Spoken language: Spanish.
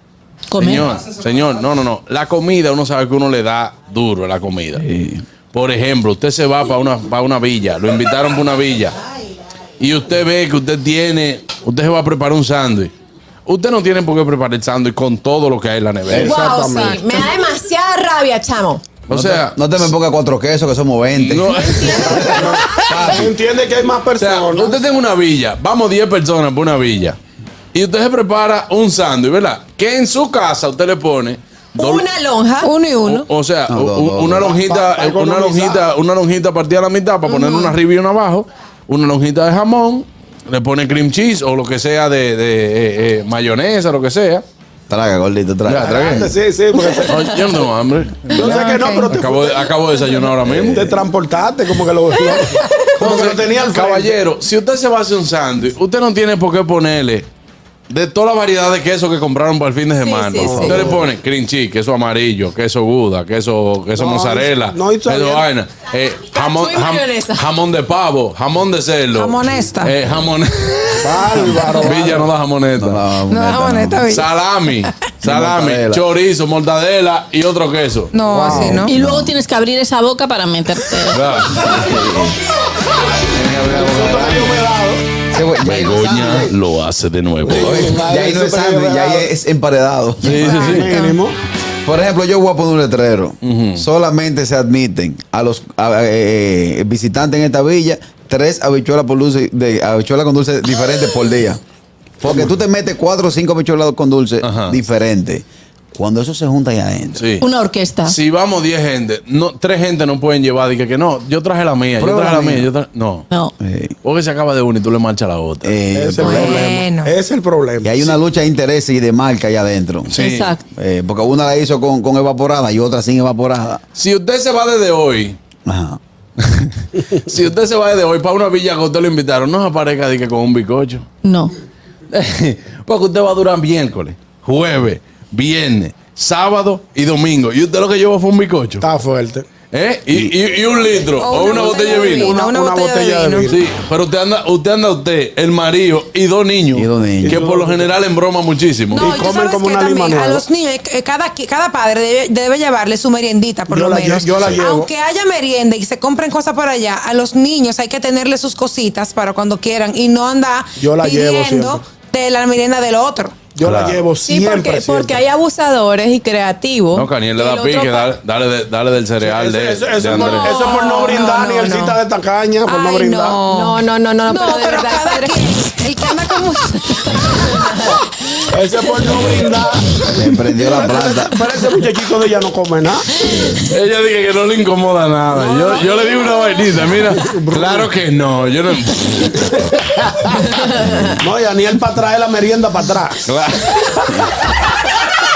Comer. señor, señor, no, no, no. La comida, uno sabe que uno le da duro a la comida. Por ejemplo, usted se va para una, para una villa, lo invitaron para una villa, y usted ve que usted tiene, usted se va a preparar un sándwich. Usted no tiene por qué preparar el sándwich con todo lo que hay en la nevera. Wow, Exactamente. sí. Me da demasiada rabia, chamo. O sea, No te me pongas cuatro quesos, que somos 20. no- Entiende que hay más O sea, personas. usted tiene una villa, vamos 10 personas por una villa, y usted se prepara un sándwich, ¿verdad? Que en su casa usted le pone doble- Una lonja. Uno y uno. o, o sea, No, u- no, u- no, una no. lonjita, Pa- pa eh, una economizar. lonjita, una lonjita partida a la mitad para poner una arriba y una abajo, una lonjita de jamón, le pone cream cheese o lo que sea de, de, eh, eh, mayonesa, lo que sea. Traga, gordito, Ya, traga. tragué. Sí, sí, porque se- Oye, yo no tengo hambre. yo sé que no, pero te, Acabo de, acabo de desayunar ahora mismo. Eh, te transportaste como que lo como que lo tenía al frente. caballero, si usted se va a hacer un sándwich, usted no tiene por qué ponerle de toda la variedad de queso que compraron para el fin de semana. sí, sí. Usted le pone cream cheese, queso amarillo, queso gouda, queso, queso No, mozzarella, no, y queso todavía- vaina, eh, jamón, Cachuy y jam- mayonesa. jamón de pavo, jamón de cerdo. Jamonesta. Eh, jamón. Bárbaro. Villa no da jamoneta. No, No, neta, bueno, no. está bien. Salami, salami, mortadela. chorizo, mortadela y otro queso. No, así no. Y- Y No. Luego tienes que abrir esa boca para meterte. ¿Verdad? Sí, güey, ya ahí no es Begoña sándwich. lo hace de nuevo. Ya ahí no es sándwich, ya ahí es emparedado. Sí, sí, sí. Mínimo. Por ejemplo, yo voy a poner un letrero. Solamente se admiten a los a- a- eh, eh, visitantes en esta villa tres habichuelas por dulce, de habichuelas con dulce diferentes por día. Porque tú te metes cuatro o cinco habichuelas con dulce Ajá. diferentes. Cuando eso se junta ahí adentro. Sí. Una orquesta. Si vamos 10 gente, no, tres gente no pueden llevar. Dije que no, yo traje la mía, Prueba yo traje la la mía, mía. yo traje. No. No. Eh, Porque se acaba de una y tú le marchas la otra. eh, Ese es el Bueno. problema. Ese es el y problema. hay una lucha de intereses y de marca ahí adentro. Sí. Exacto. Eh, porque una la hizo con, con evaporada y otra sin evaporada. Si usted se va desde hoy, Ajá. si usted se va desde hoy para una villa que usted lo invitaron, no se aparezca dije, con un bizcocho. No. Porque usted va a durar miércoles, jueves, viernes, sábado y domingo. Y usted lo que llevó fue un bizcocho. Está fuerte. ¿Eh? Y, y- y un litro O o una, una botella de vino. Una- una botella de vino. Sí, pero usted anda, usted anda usted, el marido y dos niños. Y dos niños. Que por lo general en broma muchísimo. y no, y comen tú sabes como que una también limonada. a los niños, eh, cada, qui- cada padre debe, debe llevarle su meriendita, por Yo lo la lle- menos. yo la llevo. Aunque haya merienda y se compren cosas por allá, a los niños hay que tenerle sus cositas para cuando quieran y no andar Yo la llevo pidiendo de la merienda del otro. Yo la llevo Sí, siempre. porque, siempre. porque hay abusadores y creativos. No, Caniel le da Oh, El otro pique, pa- dale, dale, de- dale del cereal Eso, de, eso- de eso es por, Andrés. eso es por no No, brindar no, ni el no. cita de esta caña, por no Ay, brindar. No, no, no, no, no, pero de verdad, cada padre. quien. El que anda con Eso es por no brindar. Le prendió la planta. Pero ese muchachito de ella no come nada. Ella dice que no le incomoda nada. Yo, yo le di una vainita, mira. Claro que no. Yo no. No, y Daniel para traer la merienda para atrás. Claro.